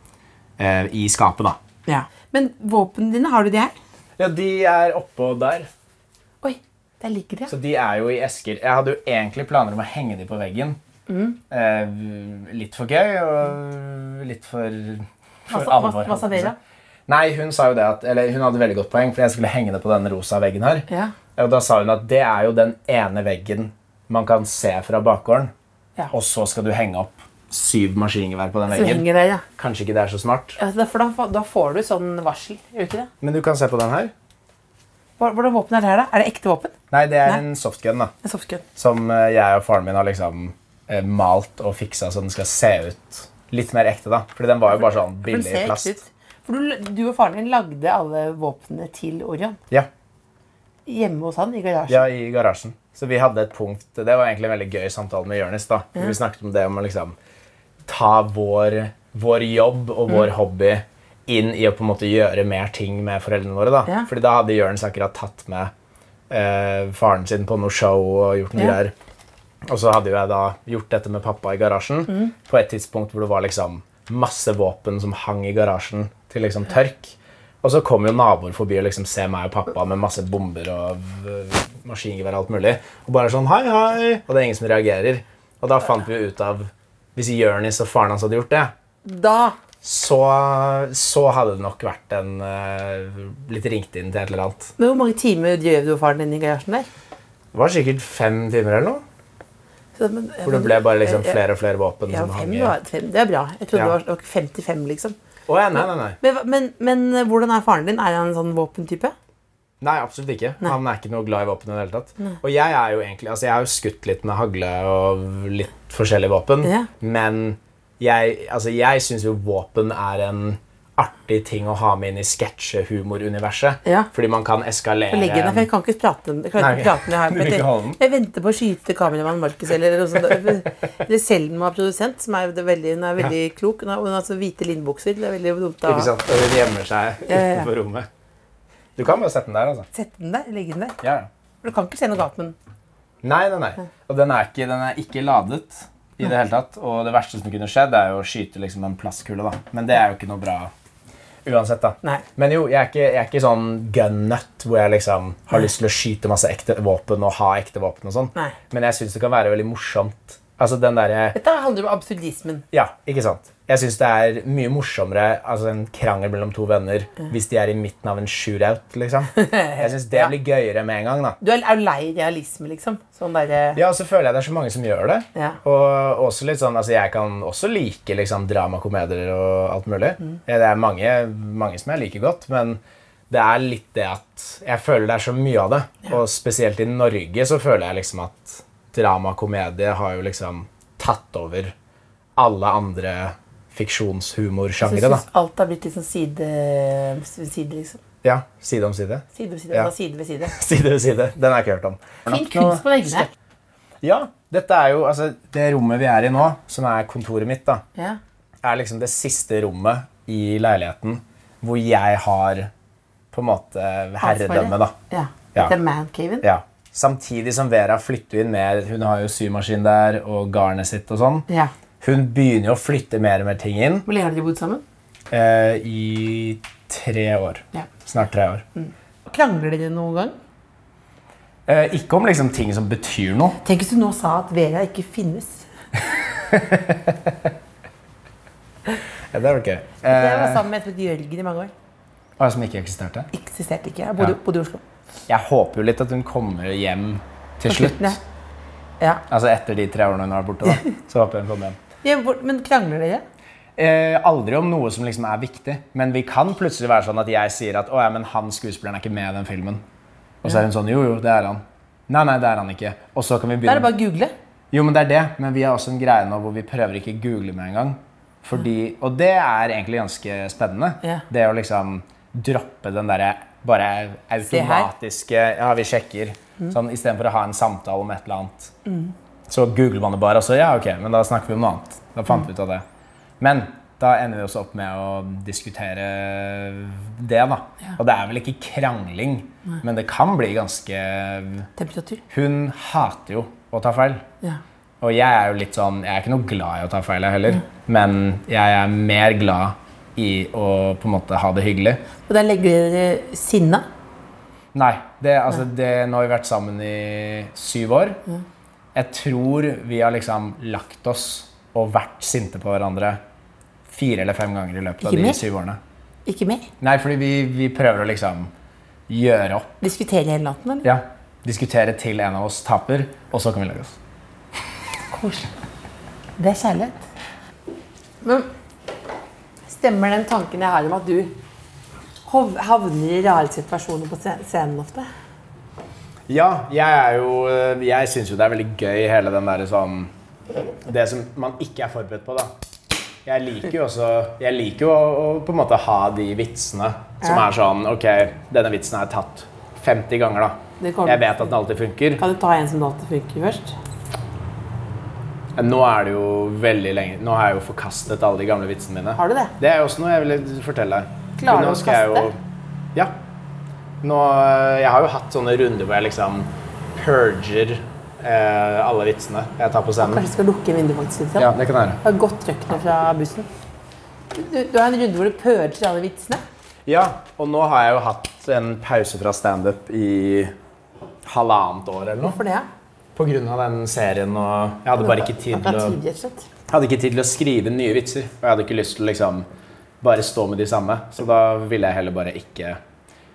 eh, i skapet, da. Ja. Men våpnene dine, har du de her? Ja, de er oppå der. Oi, der ligger de. ja. Så de er jo i esker. Jeg hadde jo egentlig planer om å henge de på veggen. Eh, litt for gøy og litt for, for Hva sa- alvor. hva- hva sa Vera? Nei, hun sa jo det at, eller hun hadde veldig godt poeng, for jeg skulle henge det på denne rosa veggen her. Ja. Og da sa hun at det er jo den ene veggen man kan se fra bakgården, Ja. og så skal du henge opp syv maskingevær på den Som veggen. henger der, ja. Kanskje ikke det er så smart, Ja, for da, da får du sånn varsel, gjør du ikke det? men du kan se på den her. Hva- Hvordan våpen er det her, da? Er det ekte våpen? Nei, det er Nei. en softgun da. En softgun? som eh, jeg og faren min har liksom eh, malt og fiksa så den skal se ut litt mer ekte. da. Fordi den var jo bare sånn For den billig ser ekte plast. ut. For du, du og faren din lagde alle våpnene til Orion Ja, hjemme hos han i garasjen. ja, i garasjen. Så vi hadde et punkt Det var egentlig en veldig gøy samtale med Jonis. da. Vi snakket om det om å liksom ta vår, vår jobb og Mm. vår hobby inn i å på en måte gjøre mer ting med foreldrene våre. da. Ja. Fordi da hadde Jonis akkurat tatt med eh, faren sin på noe show og gjort noe Ja. greier. Og så hadde jo jeg da gjort dette med pappa i garasjen på et tidspunkt hvor det var liksom masse våpen som hang i garasjen til liksom tørk. Og så kom jo naboer forbi og liksom ser meg og pappa med masse bomber og øh, maskingevær og alt mulig. Og bare sånn hei, hei. Og det er ingen som reagerer. Og da fant vi jo ut av Hvis Jonis og faren hans hadde gjort det, Da så, så hadde det nok vært en øh, litt ringt inn til et eller annet. Men hvor mange timer drev du og faren din i garasjen der? Det var sikkert fem timer eller noe. Så, men, Hvor det ble bare liksom flere og flere våpen ja, som fem, hang i. var, fem, Det er bra. Jeg trodde Ja. det var- det var 55, liksom. Å ja, nei, nei, nei. Men, hva- men, men eh, hvordan er faren din? Er han en sånn våpentype? Nei, absolutt ikke. Han er ikke noe glad i våpen i det hele tatt. Og jeg er jo egentlig, altså jeg har jo skutt litt med hagle og litt forskjellige våpen, Ja. men jeg, altså jeg syns jo våpen er en artig ting å ha med inn i sketsjehumoruniverset. Ja. Fordi man kan eskalere Legg den der, for jeg kan ikke prate om det. Jeg klarer Nei. ikke å prate om det her. Du vil ikke ha den? Jeg, jeg venter på å skyte kameramannen Markus eller noe sånt. Eller Selma er produsent, som er veldig, hun er veldig klok. Hun har, hun har så hvite linnbukser. Det er veldig dumt å Ikke sant? Og den gjemmer Ja, seg ja, ja. utenfor rommet. Du kan bare sette den der, altså. sette den der. Legge den der. Ja, ja. For du kan ikke se noe galt med den. Nei, nei, nei. Og den er ikke, den er ikke ladet i det hele tatt. Og det verste som kunne skjedd, er jo å skyte liksom en plastkule, da. Men det er jo ikke noe bra uansett, da. Nei. Men jo, jeg er ikke, jeg er ikke sånn gun-nut hvor jeg liksom har lyst til å skyte masse ekte våpen og ha ekte våpen og sånn. Nei. Men jeg syns det kan være veldig morsomt. Altså den derre Dette handler om absurdismen. ja, ikke sant? Jeg syns det er mye morsommere altså en krangel mellom to venner hvis de er i midten av en shootout. liksom. Jeg syns det Ja. blir gøyere med en gang. da. Du er, er jo lei realisme, liksom. Sånn derre Ja, og så føler jeg det er så mange som gjør det. Ja. Og også litt sånn, altså Jeg kan også like liksom, dramakomedier og alt mulig. Mm. Ja, Det er mange, mange som jeg liker godt, men det er litt det at jeg føler det er så mye av det. Og spesielt i Norge så føler jeg liksom at dramakomedie har jo liksom tatt over alle andre Så fiksjonshumorsjangre. da. syns alt har blitt liksom side ved side, liksom. Ja, Side om side. Side ved side, Ja. altså side ved side. Side ved side. Den har jeg ikke hørt om. Fin kunst på veggene. Ja, dette er jo, altså, Det rommet vi er i nå, som er kontoret mitt, da, Ja. er liksom det siste rommet i leiligheten hvor jeg har på en måte herredømme, da. Ja. Ja. Til mancaven. Ja. Samtidig som Vera flytter inn mer Hun har jo symaskin der og garnet sitt og sånn. Ja. Hun begynner jo å flytte mer og mer ting inn Hvor lenge har de bodd sammen? eh, i tre år. Ja. Snart tre år. Krangler dere noen gang? Eh, ikke om liksom ting som betyr noe. Tenk hvis du nå sa at Vera ikke finnes. Ja, det er vel gøy. Jeg var Eh, sammen med et Jørgen i mange år. hva som ikke eksisterte. Eksisterte ikke. Jeg bodde, Ja. bodde i Oslo. Jeg håper jo litt at hun kommer hjem til På slutt. slutten, Ja. Altså etter de tre årene hun har vært borte. da. Så håper jeg hun kommer hjem. Ja, hvor- Men krangler dere? Eh, aldri om noe som liksom er viktig, men vi kan plutselig være sånn at jeg sier at å, ja, men han skuespilleren er ikke med i den filmen. Og så er hun sånn jo, jo, det er han. Nei, nei, det er han ikke. Og så kan vi Da er det begynne bare å google. Jo, men det er det, men vi har også en greie nå hvor vi prøver ikke å google med en gang. Fordi, og det er egentlig ganske spennende. Ja. Det å liksom droppe den derre bare Se her. Mm. automatiske Ja, vi sjekker. Sånn istedenfor å ha en samtale om et eller annet. Så googler man det bare, og så ja, ok, men da snakker vi om noe annet. Da fant vi ut av det. Men da ender vi også opp med å diskutere det, da. Og det er vel ikke krangling, men det kan bli ganske Temperatur. Hun hater jo å ta feil. Ja. Og jeg er jo litt sånn, jeg er ikke noe glad i å ta feil jeg heller, men jeg er mer glad i å på en måte ha det hyggelig. Og der legger dere sinna. Nei, det, altså, det, nå har vi vært sammen i syv år. Jeg tror vi har liksom lagt oss og vært sinte på hverandre fire eller fem ganger i løpet av Ikke de mer? syv årene. Ikke mer. Nei, fordi vi, vi prøver å liksom gjøre opp. Diskutere hele natten, eller? Ja, diskutere til en av oss taper, og så kan vi legge oss. Koselig. Det er kjærlighet. Men stemmer den tanken jeg har om at du hov- havner i rare situasjoner på scen- scenen ofte? Ja, jeg er jo eh, Jeg syns jo det er veldig gøy hele den derre sånn Det som man ikke er forberedt på, da. Jeg liker jo også Jeg liker jo å, å på en måte ha de vitsene som Ja. er sånn Ok, denne vitsen er tatt 50 ganger, da. Det kommer- Jeg vet at den alltid funker. Kan du ta en som det alltid funker først? Men Nå er det jo veldig lenge Nå har jeg jo forkastet alle de gamle vitsene mine. Har du det? Det er jo også noe jeg ville fortelle deg. Klarer For nå du å skal jeg kaste? Jo, ja. Nå, eh, jeg har jo hatt sånne runder hvor jeg liksom purger eh, alle vitsene jeg tar på scenen. Kanskje du skal lukke vinduet faktisk liksom? litt? Ja, Ja. det kan jeg gjøre. Det er godt trøkk nå fra bussen. Du, du har en runde hvor du purger alle vitsene. Ja, og nå har jeg jo hatt en pause fra standup i halvannet år eller noe. For det, ja. På grunn av den serien og Jeg hadde bare ikke tid Det er til å, tid, rett og slett. jeg hadde ikke tid til å skrive nye vitser. Og jeg hadde ikke lyst til å liksom bare stå med de samme. Så da ville jeg heller bare ikke